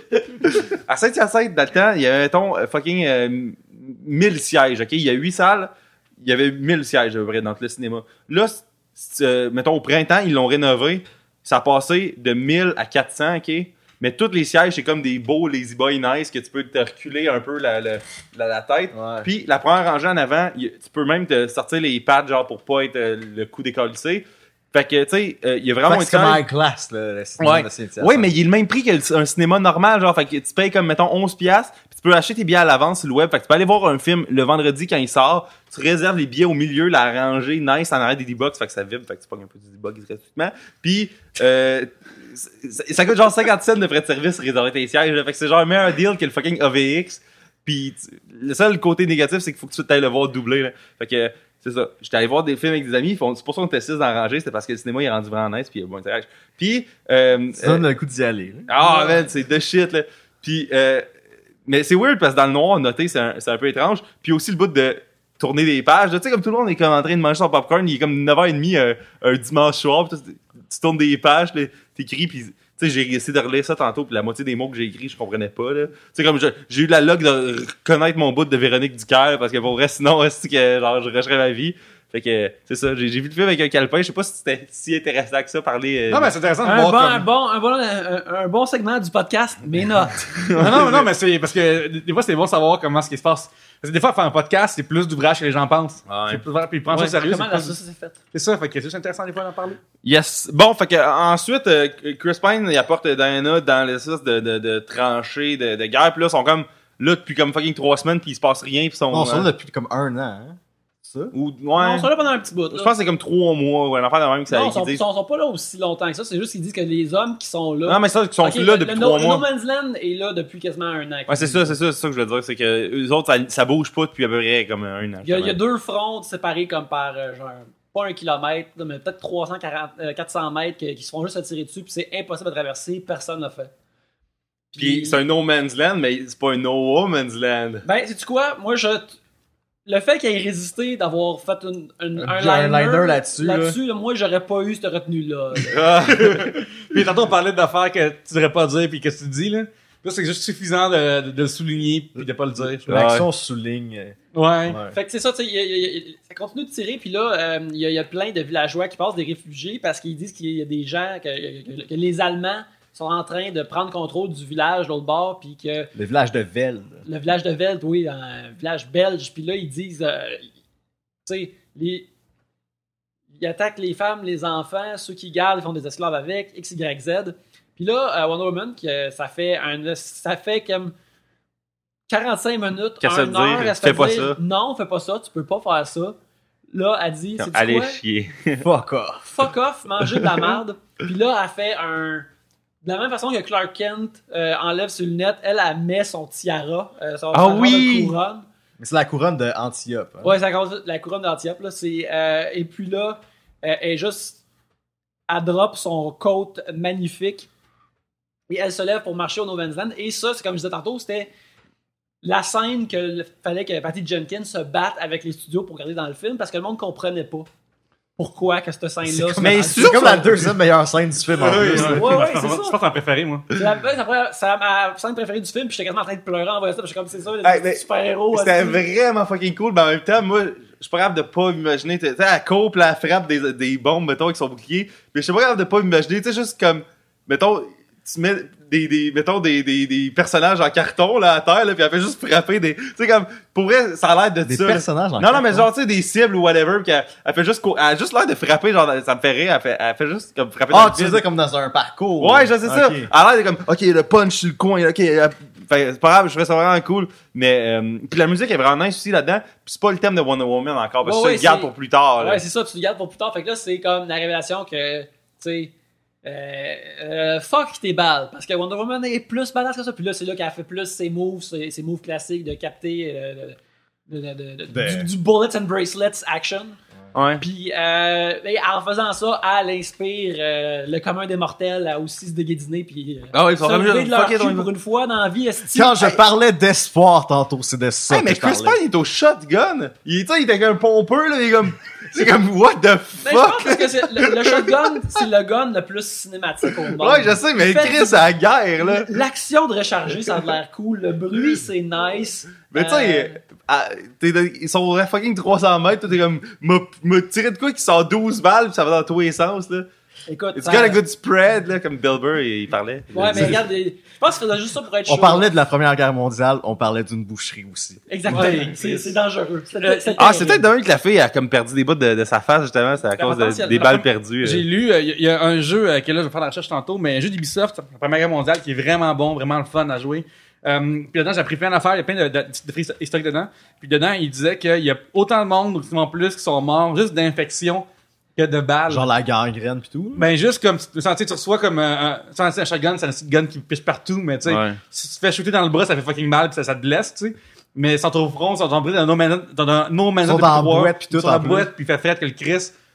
à Saint-Hyacinthe, dans le temps, il y avait, mettons, euh, fucking euh, 1000 sièges, ok? Il y a 8 salles, il y avait 1000 sièges, à peu près, dans le cinéma. Là, euh, mettons, au printemps, ils l'ont rénové. Ça a passé de 1000 à 400, ok? Mais tous les sièges, c'est comme des beaux lazy boy nice que tu peux te reculer un peu la, la, la, la tête. Ouais. Puis la première rangée en avant, y- tu peux même te sortir les pads genre pour pas être euh, le coup décollissé. Fait que tu sais, euh, il y a vraiment c'est comme high class, le cinéma Ouais. de. Oui, mais il est le même prix qu'un cinéma normal, genre, fait que tu payes comme, mettons, 11 piastres, puis tu peux acheter tes billets à l'avance sur le web, fait que tu peux aller voir un film le vendredi quand il sort, tu réserves les billets au milieu, la rangée nice en arrière des D-Box, fait que ça vibre, fait que tu pognes un peu du D-Box gratuitement, puis euh, ça, coûte genre 50 cents de frais de service réserver tes sièges, fait que c'est genre un meilleur deal que le fucking AVX, puis le seul côté négatif, c'est qu'il faut que tu ailles le voir doublé, là. fait que c'est ça. J'étais allé voir des films avec des amis. ils font- C'est pour ça qu'on était 6 dans la rangée. C'était parce que le cinéma il est rendu vraiment nice. Puis il y a bon intérêt. Puis, euh, Ça donne le coup d'y aller. ah, man, c'est de shit, là. Puis, euh, mais c'est weird parce que dans le noir, noter, c'est un, un peu étrange. Puis aussi le bout de tourner des pages. Tu sais, comme tout le monde est comme en train de manger son popcorn, il est comme 9h30 un, un dimanche soir. Tu, tu tournes des pages, t'écris, puis tu sais, j'ai essayé de relire ça tantôt, puis la moitié des mots que j'ai écrits, je comprenais pas. Tu sais, comme j'ai eu la logue de reconnaître mon bout de Véronique Ducaire, parce que pour vrai, sinon, que, je rusherais ma vie. Fait que, c'est ça, j'ai j'ai vu le film avec un calepin, je sais pas si c'était si intéressant que ça, parler... euh, Non, mais c'est intéressant de Un voir bon, comme- un, bon, un, bon, un, un bon segment du podcast, mais notes. non, non, non, mais c'est parce que des fois, c'est bon de savoir comment ce qui se passe. Parce que des fois, faire un podcast, c'est plus d'ouvrage que les gens pensent. Ouais. C'est plus- Puis ils prennent ça Ouais, au sérieux. comment c'est plus- sauce s'est faite? C'est ça, fait que c'est juste intéressant des fois d'en parler. Yes. Bon, fait que ensuite, euh, Chris Pine, il apporte Diana dans l'espèce de, de, de tranchée de, de guerre. Puis là, ils sont comme là depuis comme fucking trois semaines, puis il se passe rien. Puis ils sont. Non, ça euh, là depuis comme un an. Hein? Ça? ou, ouais. Non, ils sont là pendant un petit bout. Je pense que c'est comme trois mois ou un affaire de même que ça non, ils sont, disent. sont, sont pas là aussi longtemps que ça. C'est juste qu'ils disent que les hommes qui sont là. Non, mais ça, ils sont là depuis le trois no, mois. No Man's Land est là depuis quasiment un an. Ouais, c'est ça, c'est ça, c'est ça que je veux dire. C'est que eux autres, ça, ça bouge pas depuis à peu près comme un an. Il y, a, il y a deux fronts séparés comme par euh, genre pas un kilomètre, mais peut-être 340, euh, 400 mètres qui, qui se font juste à tirer dessus, puis c'est impossible à traverser, personne l'a fait. Puis c'est un no man's land, mais c'est pas un no woman's land. Ben, sais-tu quoi? Moi, je. Le fait qu'il ait résisté d'avoir fait une, une- un, Un liner, liner là-dessus, là. là-dessus, là, moi, j'aurais pas eu cette retenue-là. là. Ah. Puis tantôt, on parlait d'affaires que tu devrais pas dire puis que tu dis, là. Là, c'est juste suffisant de, de, de le souligner puis de pas le dire. L'action souligne. Ouais. Ouais. Fait que c'est ça, tu sais, il y a- il y a- il y a- ça continue de tirer, puis là, euh, il y, a- il y a plein de villageois qui passent des réfugiés parce qu'ils disent qu'il y a des gens, que, que- que les Allemands sont en train de prendre contrôle du village de l'autre bord, puis que Le village de Veld. le village de Veld, oui, un village belge, puis là, ils disent, euh, tu sais, les... ils attaquent les femmes, les enfants, ceux qui gardent, ils font des esclaves avec, X, Y, Z. Puis là, euh, Wonder Woman, qui, euh, ça fait un, ça fait comme 45 minutes, Qu'est-ce que ça un heure, dire? elle se Fais fait pas dire, ça. Non, fais pas ça, tu peux pas faire ça. Là, elle dit, c'est Allez quoi? chier. Fuck off. Fuck off, manger de la merde. Puis là, elle fait un... De la même façon que Clark Kent euh, enlève ses lunettes, elle, elle met son tiara, euh, son, Ah son genre de oui! couronne. Mais c'est la couronne de Antiope. hein. Ouais, c'est à cause de la couronne d'Antiope, là. C'est, euh, et puis là, euh, elle est juste. Elle drop son coat magnifique. Et elle se lève pour marcher au No Man's Land. Et ça, c'est comme je disais tantôt, c'était la scène que fallait que Patty Jenkins se batte avec les studios pour garder dans le film parce que le monde comprenait pas pourquoi que cette scène-là. Mais c'est comme la deuxième meilleure scène du film en plus. ouais. Ouais, ouais, c'est Je ça. pense que t'en préféré, moi. C'est la- la- ma scène préférée du film, puis j'étais quasiment en train de pleurer en voyant ça, puis j'étais comme c'est ça, Hey, les super-héros. C'était vraiment fucking cool, mais en même temps, moi, je suis pas capable de pas imaginer, tu sais, elle coupe, elle frappe des, des bombes, mettons, avec son bouclier, mais je suis pas capable de pas imaginer, tu sais, juste comme, mettons, tu mets des, des mettons, des, des, des personnages en carton, là, à terre, là, puis elle fait juste frapper des, tu sais, comme, pour vrai, ça a l'air de Des ça. là. personnages en Non, non, mais carton? genre, tu sais, des cibles ou whatever, puis elle, elle fait juste, elle a juste l'air de frapper, genre, ça me fait rire, elle fait, elle fait juste comme frapper dans Ah, le tu dire comme dans un parcours? Ouais, je sais ça. Elle a l'air de comme, ok, le punch sur le coin, ok, euh, fait, c'est pas grave, je trouvais ça vraiment cool. Mais, euh, puis la musique est vraiment nice aussi là-dedans. Puis c'est pas le thème de Wonder Woman encore, parce que Ouais, ça, ouais, le garde c'est- pour plus tard. là. Ouais, c'est ça, tu le gardes pour plus tard. Fait que là, c'est comme la révélation que, tu sais, euh, euh, fuck tes balles. Parce que Wonder Woman est plus badass que ça. Puis là, c'est là qu'elle fait plus ses moves, ses, ses moves classiques de capter euh, de- de- de- de- Ben. du, du bullets and bracelets action. Ouais. Puis euh, ben, en faisant ça, elle inspire euh, le commun des mortels à aussi se déguédiner puis euh, Ah ouais, ils se lever de leur cul pour une fois dans la vie. Quand je parlais d'espoir tantôt, c'est de ça Hey, mais que Chris. Pine il est au shotgun. Il, il était comme pompeux, là. Il est comme, c'est comme, what the Ben, je pense fuck? parce que le, le shotgun, c'est le gun le plus cinématique au monde. Ouais, je sais, mais Chris, c'est la guerre, là. L'action de recharger, ça a l'air cool. Le bruit, c'est nice. Mais tu Euh, sais, dans- ils sont à fucking 300 mètres, t'es comme, m'a tiré de quoi qui sort 12 balles pis ça va dans tous les sens, là. Écoute, It's got a good spread, là, comme Bill Burr, il, il parlait. Ouais, mais regarde, je pense qu'il faisait juste ça pour être On chaud. parlait de la Première Guerre mondiale, on parlait d'une boucherie aussi. Exactement. Ouais. C'est c'est dangereux. C'est- Euh, c'est Ah, c'est peut-être d'un que la fille a comme perdu des bouts de, de sa face, justement, c'est à cause de- des balles perdues. J'ai euh. lu, euh, il y, a- il y a un jeu euh, que là, je vais faire la recherche tantôt, mais un jeu d'Ubisoft, la Première Guerre mondiale, qui est vraiment bon, vraiment le fun à jouer. Euh, puis dedans, j'ai appris plein d'affaires, il y a plein de, de, de historiques dedans. Puis dedans, il disait qu'il y a autant de monde, ou plus, qui sont morts juste d'infection que de balles. Genre la gangrène pis tout. Ben juste comme tu te sens, tu sais, tu reçois comme un, un, sais, un shotgun, c'est un petit gun qui piche partout, mais tu sais, Ouais. si tu te fais shooter dans le bras, ça fait fucking mal, pis ça, ça te blesse, tu sais. Mais sans au front, sont tombés dans nos manettes, dans un no manette Ils sont de dans trois, boîte pis tout, Ils sont dans la boîte, puis il fait fret que le Chris.